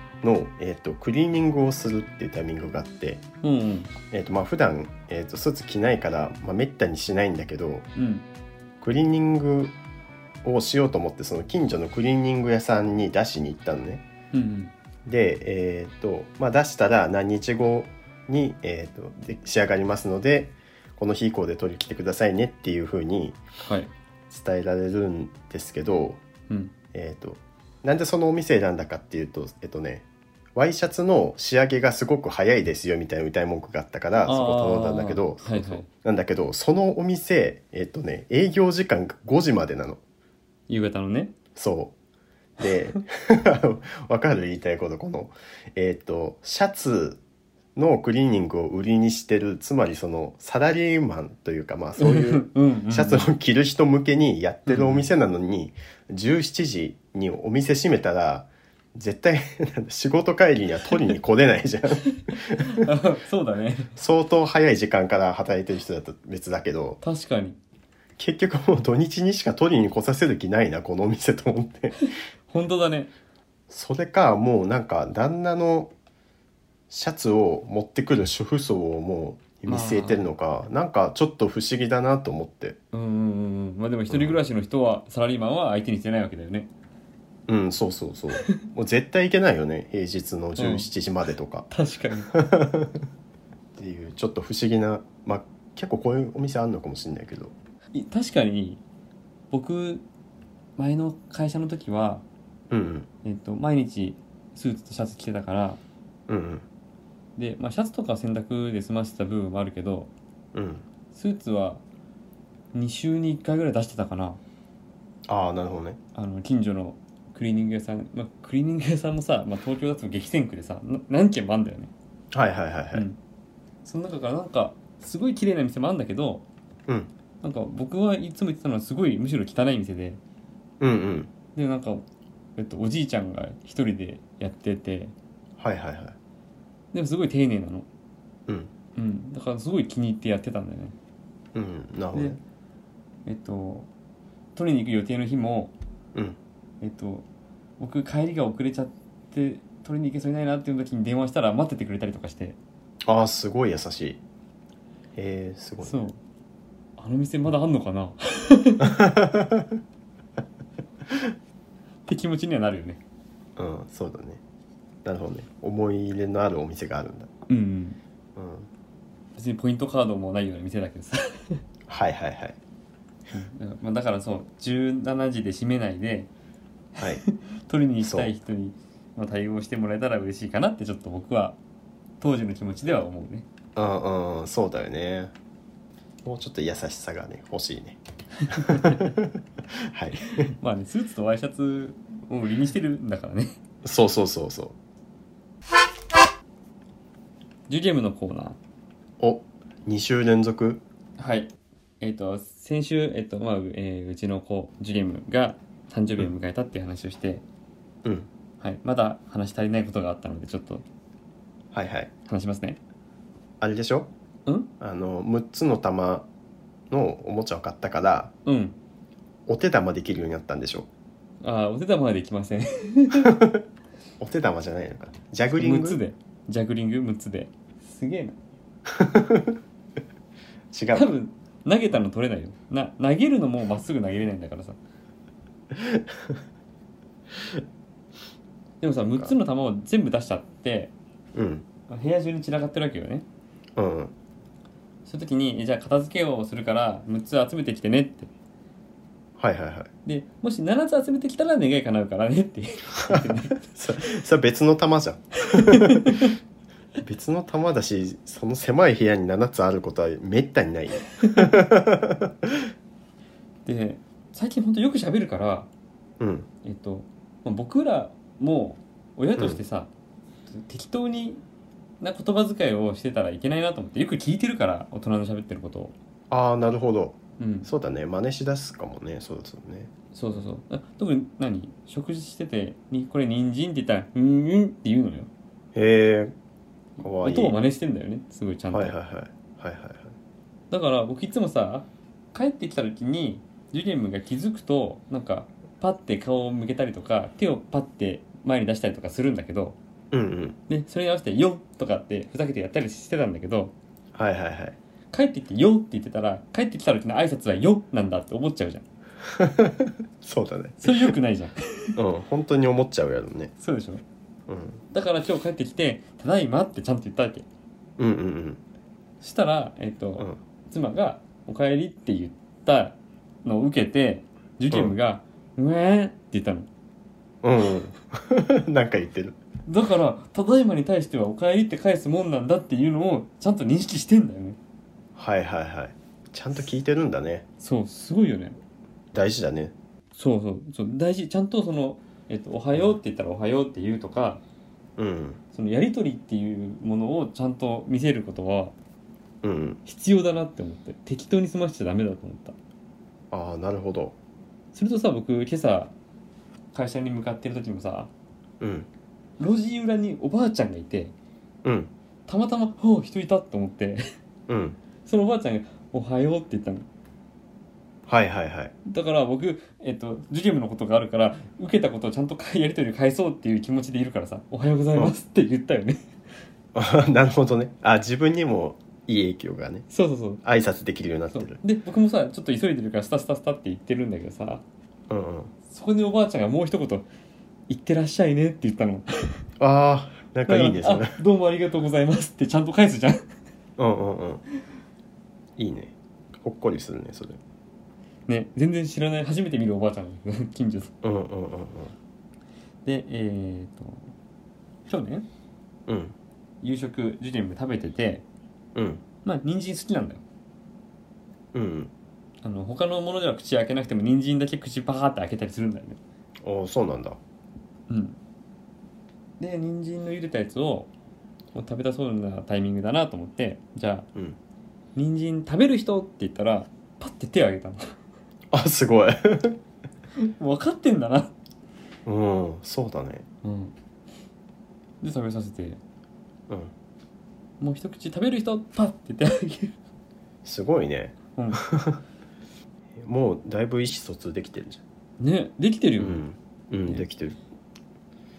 のえっ、とクリーニングをするっていうタイミングがあって、うんうんえっ、とまあ普段えっ、とスーツ着ないからまあめったにしないんだけど、うんクリーニングをしようと思ってその近所のクリーニング屋さんに出しに行ったのね。うんで、えーっとまあ、出したら何日後に、えーっとで仕上がりますのでこの日以降で取り来てくださいねっていうふうにはい伝えられるんですけど、うんえーっとなんでそのお店選んだかっていうとえっとねワイシャツの仕上げがすごく早いですよみたいな歌い文句があったからそこ頼んだんだけどあーはいはいなんだけどそのお店えっとね営業時間が5時までなの。夕方のねそう。で、 わかる言いたいこと、この、えっ、と、シャツのクリーニングを売りにしてる、つまりその、サラリーマンというか、まあそう いう、うんうんシャツを着る人向けにやってるお店なのに、17時にお店閉めたら、絶対仕事帰りには取りに来れな いじゃん あそうだね相当早い時間から働いてる人だと別だけど確かに結局もう土日にしか取りに来させる気ないなこのお店と思って本当だねそれかもうなんか旦那のシャツを持ってくる主婦層をもう見据えてるのか、なんかちょっと不思議だなと思ってうんうんうんうんまあでも一人暮らしの人はサラリーマンは相手にしてないわけだよねうんそうそうそうもう絶対行けないよね 平日の17時までとか確かにっていうちょっと不思議なまあ結構こういうお店あるのかもしれないけどい確かに僕前の会社の時はうんえっと毎日スーツとシャツ着てたからうんうんでまあシャツとかは洗濯で済ませてた部分もあるけどうんうんスーツは2週に1回ぐらい出してたかなああなるほどねあの近所のクリーニング屋さん、まあ、クリーニング屋さんもさ、まあ、東京だと激戦区でさな何軒もあんだよね、はいはいはいはい、うん、その中からなんかすごい綺麗な店もあるんだけど、うんなんか僕はいつも行ってたのはすごいむしろ汚い店でうんうんでなんか、えっと、おじいちゃんが一人でやっててはいはいはいでもすごい丁寧なのうんうん、だからすごい気に入ってやってたんだよねうんなるほどでねえっと取りに行く予定の日もうんえっと僕帰りが遅れちゃって取りに行けそうにないなっていう時に電話したら待っててくれたりとかしてああすごい優しいえー、すごいそうあの店まだあんのかなって気持ちにはなるよねうんそうだねなるほどね思い入れのあるお店があるんだうん、うん、うん別にポイントカードもないような店だけど さはいはいはいうんまあだからそう17時で閉めないではい 取りに行きたい人にまあ対応してもらえたら嬉しいかなってちょっと僕は当時の気持ちでは思うねうんうんそうだよねもうちょっと優しさがね欲 しいねはいまあねスーツとワイシャツを売りにしてるんだからねそうそうそうそうジュリアムのコーナーお2週連続はい。えっ、と、先週、えっ、と、まあ、うえーうちの子、ジュリムが誕生日を迎えたっていう話をして、うんはい。まだ話し足りないことがあったので、ちょっとはいはい話しますね。あれでしょうんあの6つの玉のおもちゃを買ったからうん。お手玉できるようになったんでしょあーお手玉はできません。お手玉じゃないのかなジャグ リン6グつで。ジャグリング6つで。すげえな。違多う分、投げたの取れないよ。な、投げるのもまっすぐ投げれないんだからさ。でもさ、6つの球を全部出しちゃって、うん部屋中に散らかってるわけよね。うんそういう時にえ「じゃあ片付けをするから6つ集めてきてね」ってはいはいはいでもし7つ集めてきたら願い叶うからねって言ってねそそれは別の玉じゃん 別の玉だしその狭い部屋に7つあることはめったにないよで最近ほんとよく喋るからうんえっとまあ僕らも親としてさ、適当にな言葉遣いをしてたらいけないなと思ってよく聞いてるから大人の喋ってることを、ああなるほどうん、そうだね真似しだすかもねそうですよねそうそうそうあ特に何食事しててにこれ人参って言ったら「うんうん」って言うのよへえかわいい音を真似してんだよねすごいちゃんと、はいはいはいはいはいはいだから僕いつもさ帰ってきた時にジュリエムが気づくとなんかパッて顔を向けたりとか手をパッて前に出したりとかするんだけどうんうんでそれに合わせて「よ」とかってふざけてやったりしてたんだけどはいはいはい帰ってきて「よ」って言ってたら帰ってきた時の挨拶は「よ」なんだって思っちゃうじゃんそうだねそれよくないじゃんうん本当に思っちゃうやろね そうでしょうんだから今日帰ってきて「ただいま」ってちゃんと言ったわけうんうんそしたら、えっとうんうん妻が「おかえり」って言ったのを受けてジュリエムが「うえー」って言ったのうんうん なんか言ってるだから「ただいま」に対しては「おかえり」って返すもんなんだっていうのをちゃんと認識してんだよねはいはいはいちゃんと聞いてるんだねそうすごいよね大事だねそうそうそう大事ちゃんとその、えっと「おはよう」って言ったら「おはよう」って言うとかうんそのやり取りっていうものをちゃんと見せることはうんうん必要だなって思って適当に済ましちゃダメだと思ったああなるほどそれとさ僕今朝会社に向かってる時もさうん路地裏におばあちゃんがいてうんたまたま「ほう人いた」と思って うんそのおばあちゃんが「おはよう」って言ったのはいはいはいだから僕、えっと、ジュリムのことがあるから受けたことをちゃんとやり取りを返そうっていう気持ちでいるからさ「おはようございます」って言ったよねあ なるほどねあ自分にもいい影響がねそうそうそう挨拶できるようになってそうるで僕もさちょっと急いでるからスタスタスタって言ってるんだけどさうんうんそこにおばあちゃんがもう一言「行ってらっしゃいね」って言ったのあー なんかいいねだかそられあどうもありがとうございます」ってちゃんと返すじゃん うんうんうんいいねほっこりするねそれね全然知らない初めて見るおばあちゃん 近所のうんうんうんうんでえっと今日ねうん夕食ジュリム食べててうんまあ人参好きなんだようんあの他のものでは口開けなくても人参だけ口バーって開けたりするんだよねああそうなんだうんで人参の茹でたやつをもう食べたそうなタイミングだなと思ってじゃあうん人参食べる人って言ったらパッて手を挙げたのあすごい 分かってんだなうんそうだねうんで食べさせてうんもう一口食べる人パッて言ってあげる、すごいねうん、もうだいぶ意思疎通できてるじねできてるゃんよ、うん、うん、できてる